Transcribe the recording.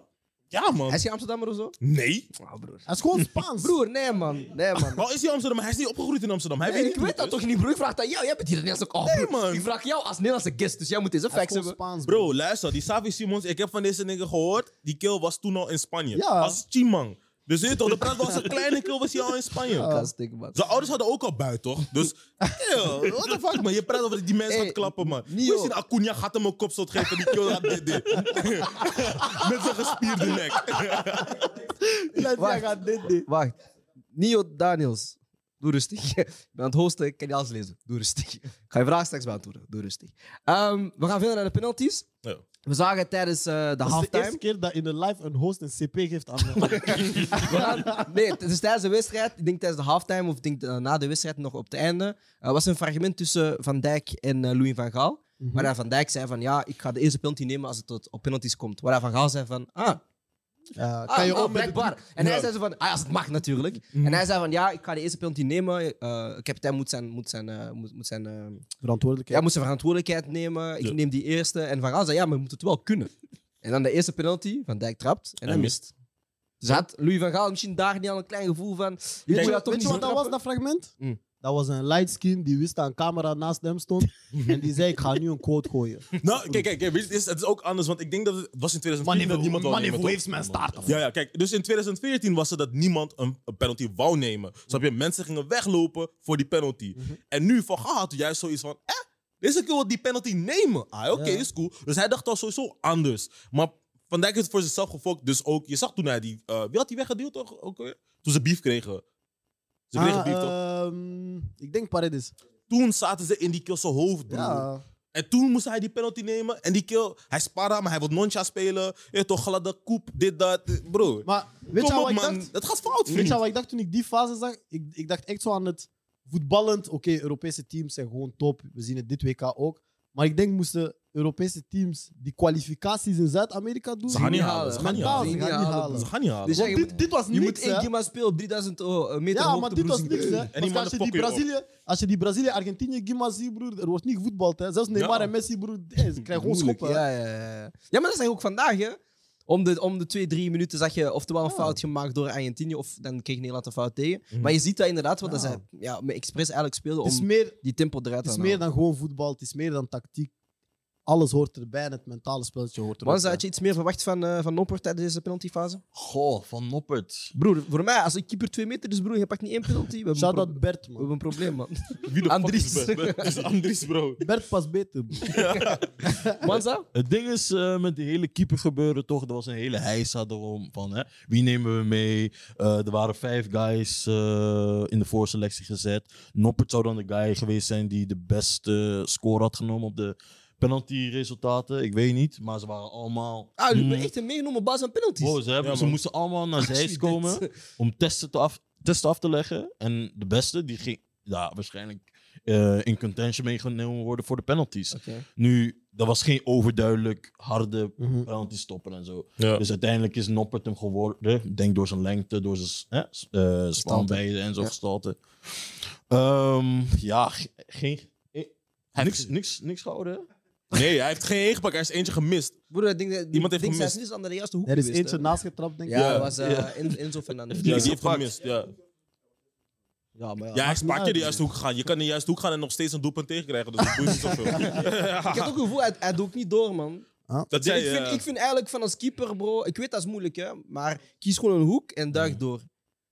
Ja, Hij man. is geen Amsterdammer of zo? Nee. Ah, broer. Hij is gewoon Spaans. Broer, nee man. Nee man. Wel is hij Amsterdam, hij is niet opgegroeid in Amsterdam. Hij Nee, weet ik niet weet dat hoe toch het niet, broer. Ik vraag dat jou. Jij bent hier in ook. Oh, Nee, broer. man. Ik vraag jou als Nederlandse guest, dus jij moet deze Hij is facts gewoon hebben. Spaans, is. Bro, luister, die Savi Simons, ik heb van deze nigger gehoord, die kill was toen al in Spanje. Ja. Als Chimang. Dus je weet toch, de praat was een kleine keer was hij al in Spanje. Kastig, man. Zijn ouders hadden ook al buiten, toch? Dus, yo, what the fuck, man? Je praat over die mensen Hey, gaat klappen, man. Hoe Nio. is het? Acuna gaat hem een kopstoot geven, die kill gaat dit, dit. Met zijn gespierde nek. Wacht. Wacht. Nio Daniels. Doe rustig. Ik ben aan het hosten, ik kan niet alles lezen. Doe rustig. Ik ga je vraag straks beantwoorden. Doe rustig. Ehm, we gaan verder naar de penalties. Ja. We zagen tijdens eh, de Dat is de eerste halftime. keer dat in een live een host een CP geeft aan mij. We gaan- Nee, het is tijdens de wedstrijd. Ik denk tijdens de halftime of ik denk, eh, na de wedstrijd nog op het einde. eh, was een fragment tussen Van Dijk en eh, Louis van Gaal. Mhm. Waar hij Van Dijk zei van ja, ik ga de eerste penalty nemen als het tot op penalties komt. Waar hij Van Gaal zei van ah, Ja, Ah, kan je ah, ook met blijkbaar. En hij zei zo van, ah, als het mag natuurlijk. Mhm. En hij zei van, ja, ik ga de eerste penalty nemen. Eh kapitein moet zijn, moet zijn, eh, moet, moet zijn, eh, ja, verantwoordelijkheid? moet zijn verantwoordelijkheid nemen. Ik neem die eerste. En Van Gaal zei, ja, maar je moet het wel kunnen. En dan de eerste penalty, Van Dijk trapt en, hij mist. Dus had Louis van Gaal misschien daar niet al een klein gevoel van... Ik Weet moet je, dat toch weet niet je wat dat was, dat fragment? Mm. Dat was een lightskin die wist dat een camera naast hem stond. en die zei, ik ga nu een quote gooien. Nou, kijk, kijk, kijk, weet je, het is, het is ook anders, want ik denk dat het, het was in 2014 dat niemand wou nemen, toch? mijn staart Ja, ja, kijk, dus in 2014 was het dat niemand een, een penalty wou nemen. Snap je? Mensen gingen weglopen voor die penalty. En nu, Van Gaal had juist zoiets van, eh, deze keer wil die penalty nemen. Ah, oké, Ja. is cool. Dus hij dacht al sowieso anders. Maar Van Dijk heeft voor zichzelf gefokt, dus ook, je zag toen hij die, eh, wie had die weggedeeld toch? Ook, weer? toen ze beef kregen. Ze Ah, kregen beef eh. toch? Ah, ehm, ik denk Paredes. Toen zaten ze in die kill zijn hoofd, broer. Ja. En toen moest hij die penalty nemen. En die kill, hij spaarde hem, maar hij wil noncha spelen. Je weet toch, gladde koep, dit, dat. Bro, Maar weet je kom wat op ik man, dacht? het gaat fout, Weet vriend. je wat ik dacht toen ik die fase zag? Ik, ik dacht echt zo aan het voetballend. Oké, Europese teams zijn gewoon top. We zien het dit WK ook. Maar ik denk moesten Europese teams die kwalificaties in Zuid-Amerika doen. Ze gaan niet halen, ze Ze gaan niet gaan halen. niet halen. Ze gaan niet halen. Dus ja, je Dit, moet, dit was je moet niks, één hè? keer maar spelen op 3000 euro- meter Ja, hoogte maar dit was broezing. Eh, niks, hè. Want als je die motherfucker Brazilië, als je die Brazilië, Argentinië, Gimas ziet, broer, er wordt niet gevoetbald, hè. Zelfs Neymar Ja. en Messi, broer, eh, ze krijgen gewoon Moeilijk, schoppen. hè. Ja, ja, ja. ja, maar dat zijn ook vandaag, hè. Om de, om de twee, drie minuten zag je oftewel een fout gemaakt door Argentinië, of dan kreeg Nederland een fout tegen. Mhm. Maar je ziet dat inderdaad, wat dat Ja. zij ja, met expres eigenlijk speelden Het is, om meer, die tempo eruit het te is halen. meer dan gewoon voetbal, het is meer dan tactiek. Alles hoort erbij en het mentale spelletje hoort erbij. Was had je iets meer verwacht van, eh van Noppert tijdens deze penaltyfase? Goh, van Noppert. Broer, voor mij, als een keeper twee meter is, broer, je pakt niet één penalty. We hebben, een, Shout pro- out Bert, we man. hebben een probleem, man. Wie de fuck Andries. is Bert? Bert is Andries, bro. Bert past beter, broer. Manza? Het ding is eh, met de hele keeper gebeuren toch. Er was een hele heisa erom van hè, wie nemen we mee. Eh, er waren vijf guys eh, in de voorselectie gezet. Noppert zou dan de guy geweest zijn die de beste score had genomen op de penalty-resultaten. Ik weet niet, maar ze waren allemaal. Ah, jullie Mm. Hmm. hebben echt een meegenomen op basis van penalties. Wow, ze, hebben- Ja, ze man. moesten allemaal naar Zeist Dit. komen om testen, te af, testen af te leggen. En de beste, die ging ja, waarschijnlijk eh, in contention meegenomen worden voor de penalties. Oké. Mhm. Nu, dat was geen overduidelijk harde penalty stoppen en zo. Ja. Dus uiteindelijk is Noppert hem geworden. Ik Denk door zijn lengte, door zijn eh, s- eh, spanwijze en zo gestalte. Ehm, ja, ge- geen... eh, Niks, niks, niks gehouden. hè? Nee, hij heeft geen ingepakt, hij is eentje gemist. Broer, ik denk dat Iemand heeft ik denk gemist. zelfs niet aan de juiste hoek Er is geweest, eentje hè. naast getrapt, denk ik. Ja, Ja. dat was eh, Ja. En- Enzo Fernandez. Ja, die heeft gemist, ja. Ja, maar ja. Ja, hij is een paar niet keer de uit. juiste hoek gegaan. Je kan in de juiste hoek gaan en nog steeds een doelpunt tegenkrijgen. Dus dat boeit niet zoveel. Ik heb ook het gevoel, hij, hij doet ook niet door, man. Dat Dus zei ik, vind, eh, ik vind eigenlijk van als keeper, bro, ik weet dat is moeilijk, hè, maar kies gewoon een hoek en duik door.